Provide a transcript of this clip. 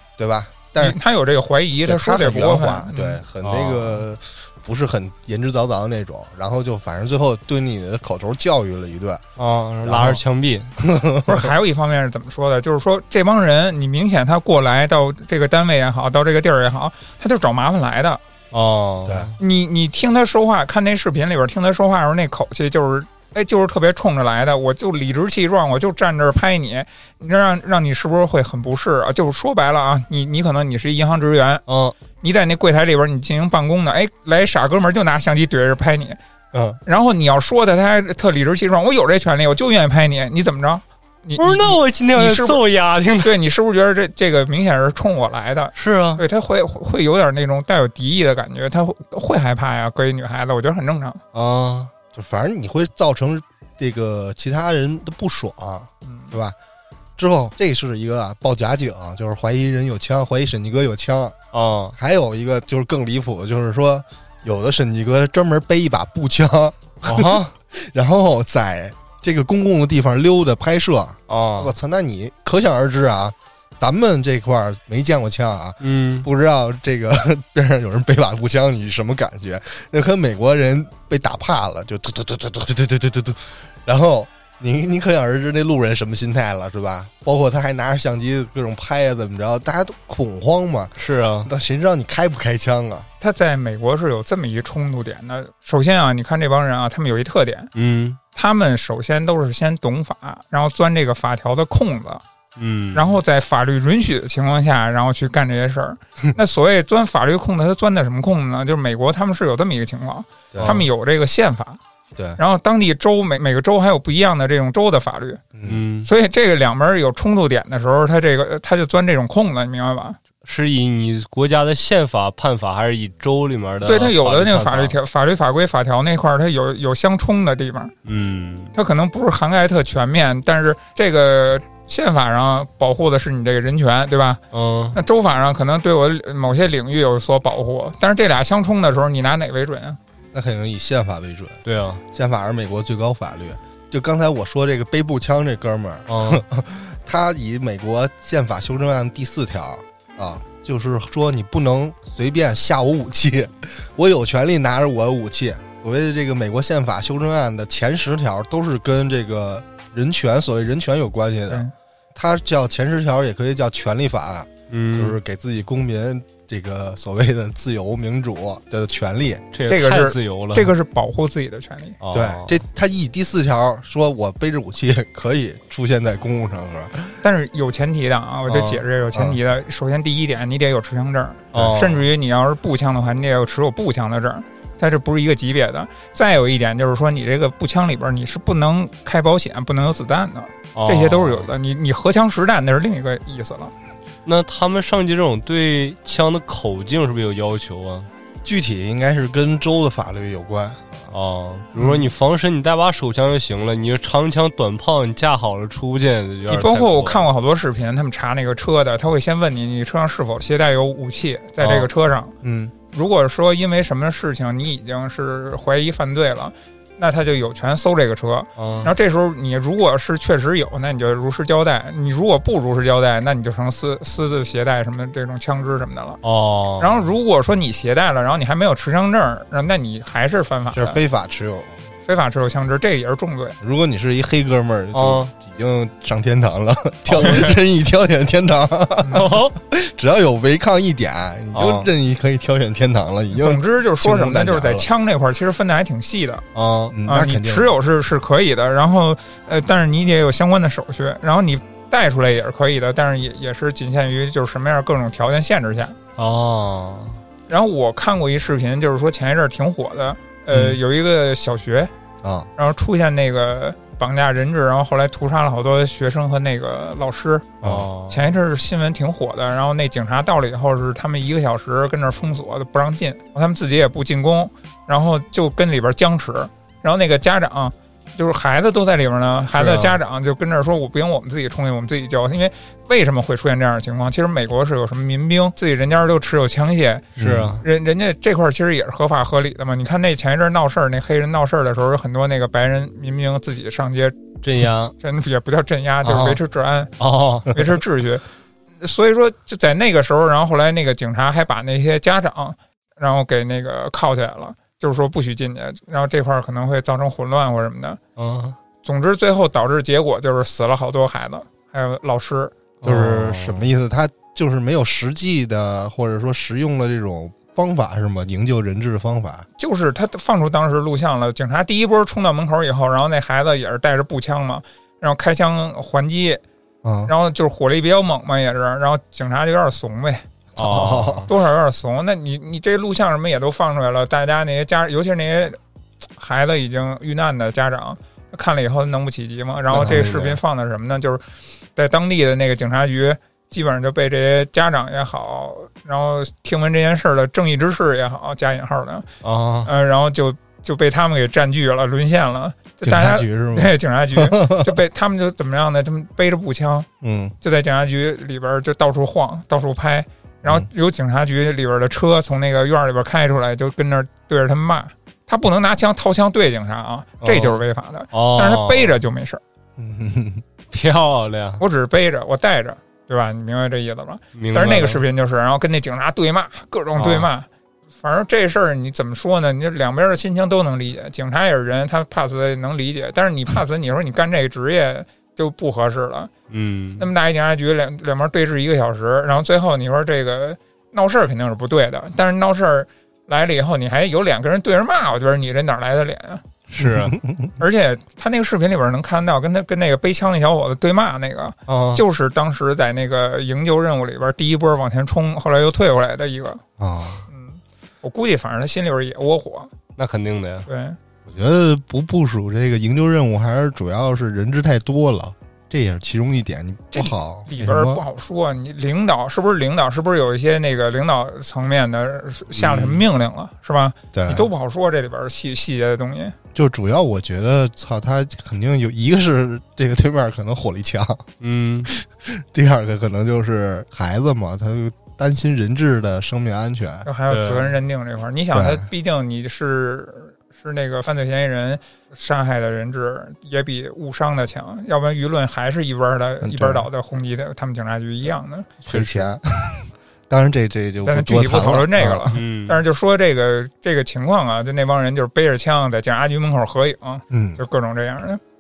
对吧？但是嗯你他有这个怀疑，对说她的也很不过圆分滑，，对，嗯很那个不是很言之凿凿那种。然后就反正最后对你的口头教育了一顿，啊，拉着枪毙，不是还有一方面是怎么说的？就是说这帮人，你明显他过来到这个单位也好，到这个地儿也好，他就是找麻烦来的。哦，对，你你听他说话，看那视频里边听他说话的时候那口气就是。哎，就是特别冲着来的，我就理直气壮，我就站这儿拍你，你让让你是不是会很不适啊？就是说白了啊，你你可能你是一银行职员，嗯，你在那柜台里边你进行办公呢，哎，来傻哥们儿就拿相机怼着拍你，嗯，然后你要说的他还特理直气壮，我有这权利，我就愿意拍你，你怎么着？你不是，你那我今天要你是不是揍丫听的， 对你是不是觉得这这个明显是冲我来的？是啊，对，他会会有点那种带有敌意的感觉，他会会害怕呀，关于女孩子，我觉得很正常。啊，就反正你会造成这个其他人的不爽，嗯，对吧？之后这是一个啊报假警，就是怀疑人有枪，怀疑审计哥有枪。哦啊，还有一个就是更离谱，就是说有的审计哥专门背一把步枪，啊，然后在这个公共的地方溜达拍摄。哦 啊我，操，那你可想而知啊，咱们这块儿没见过枪啊，嗯，不知道这个呃边上有人背把步枪，你是什么感觉？那和美国人被打怕了，就突突突突突突突突突突，然后你你可想而知那路人什么心态了，是吧？包括他还拿着相机各种拍啊，怎么着，大家都恐慌嘛。是啊，那谁知道你开不开枪啊？他在美国是有这么一冲突点的。首先啊，你看这帮人啊，他们有一特点，嗯他们首先都是先懂法，然后钻这个法条的空子。嗯，然后在法律允许的情况下，然后去干这些事儿。 那所谓钻法律空子，他钻的什么空子呢？就是美国他们是有这么一个情况，对他们有这个宪法，对然后当地州每每个州还有不一样的这种州的法律，嗯，所以这个两门有冲突点的时候，他这个他就钻这种空子，你明白吧？是以你国家的宪法判法，还是以州里面的？对他有的那个法律律判法，条、法律法规、法条那块儿，他有有相冲的地方，嗯他可能不是涵盖特全面，但是这个宪法上保护的是你这个人权，对吧？嗯，那州法上可能对我某些领域有所保护，但是这俩相冲的时候，你拿哪为准啊？那肯定以宪法为准，对啊，宪法是美国最高法律。就刚才我说这个背步枪这哥们儿，嗯他以美国宪法修正案第四条啊，就是说你不能随便下我武器，我有权利拿着我的武器。所谓的这个美国宪法修正案的前十条都是跟这个人权，所谓人权有关系的对。啊它叫前十条，也可以叫权利法案， 嗯，就是给自己公民这个所谓的自由民主的权利。这这个太是自由了，这个是保护自己的权利。哦对，这他以第四条说，我背着武器可以出现在公共场合。 但是有前提的啊，我就解释有前提的。首先第一点，你得有持枪证，哦甚至于你要是步枪的话，你得有持有步枪的证，它这不是一个级别的。再有一点就是说，你这个步枪里边你是不能开保险，不能有子弹的，这些都是有哦的。你你荷枪实弹那是另一个意思了。那他们上级这种对枪的口径是不是有要求啊？具体应该是跟州的法律有关。哦，比如说你防身，你带把手枪就行了，你就长枪短炮，你架好了出去。你你包括我看过好多视频，他们查那个车的，他会先问你你车上是否携带有武器，在这哦个车上。嗯，如果说因为什么事情你已经是怀疑犯罪了，那他就有权搜这个车。嗯然后这时候你如果是确实有，那你就如实交代；你如果不如实交代，那你就成私私自携带什么这种枪支什么的了。哦，然后如果说你携带了，然后你还没有持枪证，然后那你还是犯法这的是，非法持有。非法持有枪支，这也是重罪。如果你是一黑哥们儿，哦就已经上天堂了，哦 挑任意挑选天堂。 哦只要有违抗一点，你就哦任意可以挑选天堂了。已经，总之就是说什么轻松呢？淡就是在雅了枪这块儿其实分的还挺细的。哦嗯啊，那你肯定持有是是可以的，然后呃，但是你得有相关的手续，然后你带出来也是可以的，但是也也是仅限于就是什么样各种条件限制下。哦，然后我看过一视频，就是说前一阵儿挺火的，呃，嗯有一个小学，啊，然后出现那个绑架人质，然后后来屠杀了好多学生和那个老师。啊哦，前一阵儿新闻挺火的，然后那警察到了以后是他们一个小时跟那儿封锁，不让进，他们自己也不进宫，然后就跟里边僵持，然后那个家长。就是孩子都在里边呢，孩子的家长就跟这儿说：“我不行，我们自己冲去，我们自己交。”因为为什么会出现这样的情况？其实美国是有什么民兵，自己人家都持有枪械，是啊，人人家这块儿其实也是合法合理的嘛。你看那前一阵儿闹事儿，那黑人闹事儿的时候，有很多那个白人民兵自己上街，镇压真也不叫镇压，就是哦维持治安。哦，维持秩序。所以说，就在那个时候，然后后来那个警察还把那些家长，然后给那个铐起来了，就是说不许进去，然后这块儿可能会造成混乱或什么的。嗯，总之，最后导致结果就是死了好多孩子，还有老师。就是什么意思？他就是没有实际的或者说实用的这种方法是吗？营救人质的方法。就是他放出当时录像了，警察第一波冲到门口以后，然后那孩子也是带着步枪嘛，然后开枪还击，啊，然后就是火力比较猛嘛，也是，然后警察就有点怂呗。哦？多少有点怂。那你你这录像什么也都放出来了，大家那些家，尤其是那些孩子已经遇难的家长，看了以后能不起急吗？然后这视频放的是什么呢？就是在当地的那个警察局，基本上就被这些家长也好，然后听闻这件事儿的正义之士也好，加引号的，哦，嗯、然后就就被他们给占据了，沦陷了。就警大察家局是 吗？对警察局就被他们就怎么样呢？他们背着步枪。嗯，就在警察局里边儿就到处晃，到处拍，然后嗯有警察局里边儿的车从那个院儿里边儿开出来，就跟那儿对着他们骂。他不能拿枪掏枪对警察啊，这就是违法的。哦，但是他背着就没事儿，嗯漂亮，我只是背着，我带着，对吧？你明白这意思吧？明白了。啊但是那个视频就是，然后跟那警察对骂，各种对骂。反正这事儿你怎么说呢？你这两边的心情都能理解，警察也是人，他怕死也能理解。但是你怕死，你说你干这个职业就不合适了。嗯那，么大一警察局两两边对峙一个小时，然后最后你说这个闹事儿肯定是不对的，但是闹事儿来了以后，你还有脸跟人对着骂，我觉得你这哪儿来的脸啊？是啊，而且他那个视频里边能看到，跟他跟那个背枪那小伙子对骂那个，嗯啊就是当时在那个营救任务里边第一波往前冲，后来又退回来的一个。啊，嗯，我估计反正他心里边也窝火。那肯定的呀。对，我觉得不部署这个营救任务，还是主要是人质太多了，这也是其中一点，你不好里边不好好说，你领导是不是领导？是不是有一些那个领导层面的下了什么命令了，是吧？嗯对你都不好说这里边细细节的东西。就主要我觉得，操，他肯定有一个是这个对面可能火力强，嗯，第二个可能就是孩子嘛，他就担心人质的生命安全。然后还有对责任认定这块儿，你想他对毕竟你是是那个犯罪嫌疑人杀害的人质，也比误伤的强，要不然舆论还是一边儿的嗯一边对倒的轰击的他们警察局一样的。赔钱。 当然这，这就但不是具多体不谈讨论这个啊了。嗯，但是就说这个这个情况啊，就那帮人就是背着枪在警察局门口合影，嗯，就各种这样的。